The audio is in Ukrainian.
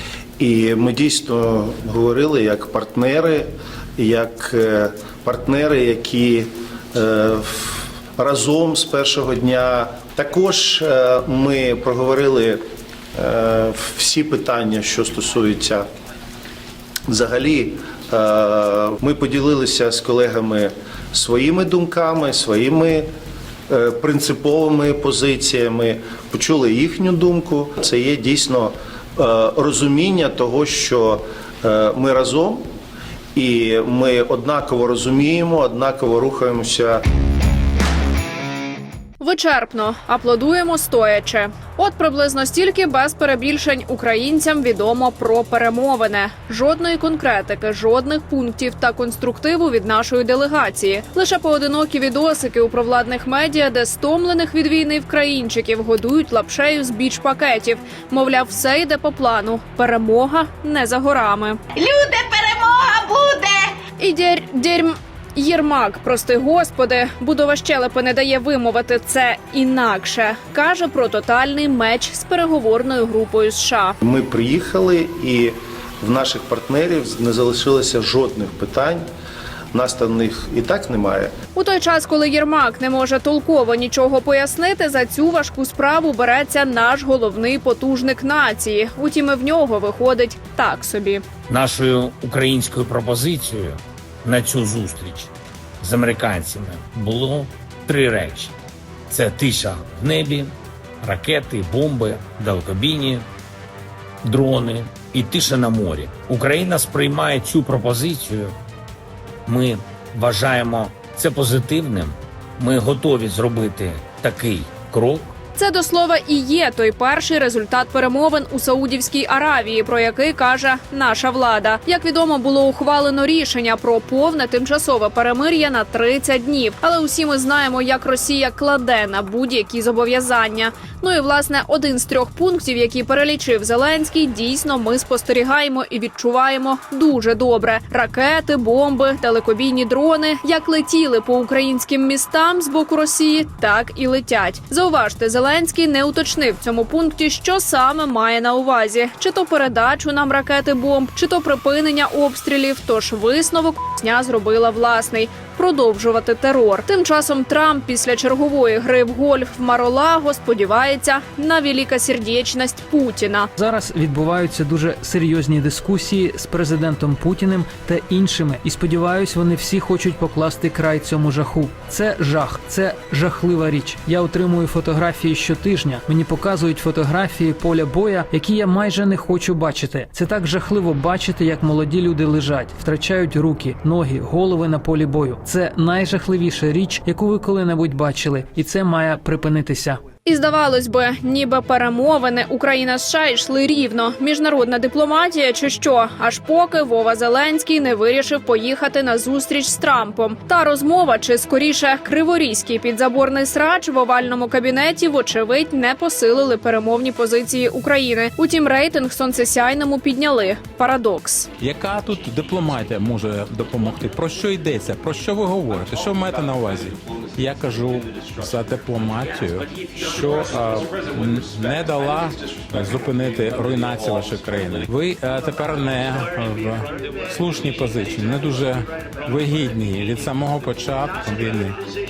І ми дійсно говорили як партнери, як е, партнери, які е, разом з першого дня. Також е, ми проговорили всі питання, що стосуються Взагалі, ми поділилися з колегами своїми думками, своїми принциповими позиціями, почули їхню думку. Це є дійсно е, розуміння того, що е, ми разом і ми однаково розуміємо, однаково рухаємося. Вичерпно аплодуємо стоячи. От приблизно стільки без перебільшень українцям відомо про перемовини. Жодної конкретики, жодних пунктів та конструктиву від нашої делегації. Лише поодинокі відосики у провладних медіа, де стомлених від війни вкраїнчиків годують лапшею з біч пакетів. Мовляв, все йде по плану. Перемога не за горами. Люди, перемога буде! І дєр... дєрм... Єрмак, прости господи, будова щелепи не дає вимовити це інакше. каже про тотальний меч з переговорною групою США. Ми приїхали, і в наших партнерів не залишилося жодних питань. Нас там них і так немає. У той час, коли Єрмак не може толково нічого пояснити, за цю важку справу береться наш головний потужник нації. Утім, і в нього виходить так собі. Нашою українською пропозицією на цю зустріч з американцями було три речі: це тиша в небі, ракети, бомби, далекобійні, дрони і тиша на морі. Україна сприймає цю пропозицію. Ми вважаємо це позитивним. Ми готові зробити такий крок. Це до слова і є той перший результат перемовин у Саудівській Аравії, про який каже наша влада. Як відомо, було ухвалено рішення про повне тимчасове перемир'я на 30 днів. Але усі ми знаємо, як Росія кладе на будь-які зобов'язання. Ну і власне один з трьох пунктів, які перелічив Зеленський, дійсно ми спостерігаємо і відчуваємо дуже добре: ракети, бомби, далекобійні дрони, як летіли по українським містам з боку Росії, так і летять. Зауважте, Зеленський не уточнив цьому пункті, що саме має на увазі: чи то передачу нам ракети бомб, чи то припинення обстрілів. Тож висновок зробила власний. Продовжувати терор. Тим часом Трамп після чергової гри в гольф в Маролаго сподівається на великосердечність Путіна. Зараз відбуваються дуже серйозні дискусії з президентом Путіним та іншими, і сподіваюсь, вони всі хочуть покласти край цьому жаху. Це жах, це жахлива річ. Я отримую фотографії щотижня. Мені показують фотографії поля боя, які я майже не хочу бачити. Це так жахливо бачити, як молоді люди лежать, втрачають руки, ноги, голови на полі бою. Це найжахливіша річ, яку ви коли-небудь бачили, і це має припинитися. І здавалось би, ніби перемовини Україна США йшли рівно. Міжнародна дипломатія чи що, аж поки Вова Зеленський не вирішив поїхати на зустріч з Трампом. Та розмова, чи скоріше криворізький підзаборний срач в овальному кабінеті, вочевидь, не посилили перемовні позиції України. Утім, рейтинг сонцесяйному підняли. Парадокс. Яка тут дипломатія може допомогти? Про що йдеться? Про що ви говорите? Що ви маєте на увазі? Я кажу за дипломатію, що не дала зупинити руйнацію вашої країни. Ви тепер не в слушній позиції, не дуже вигідній від самого початку війни.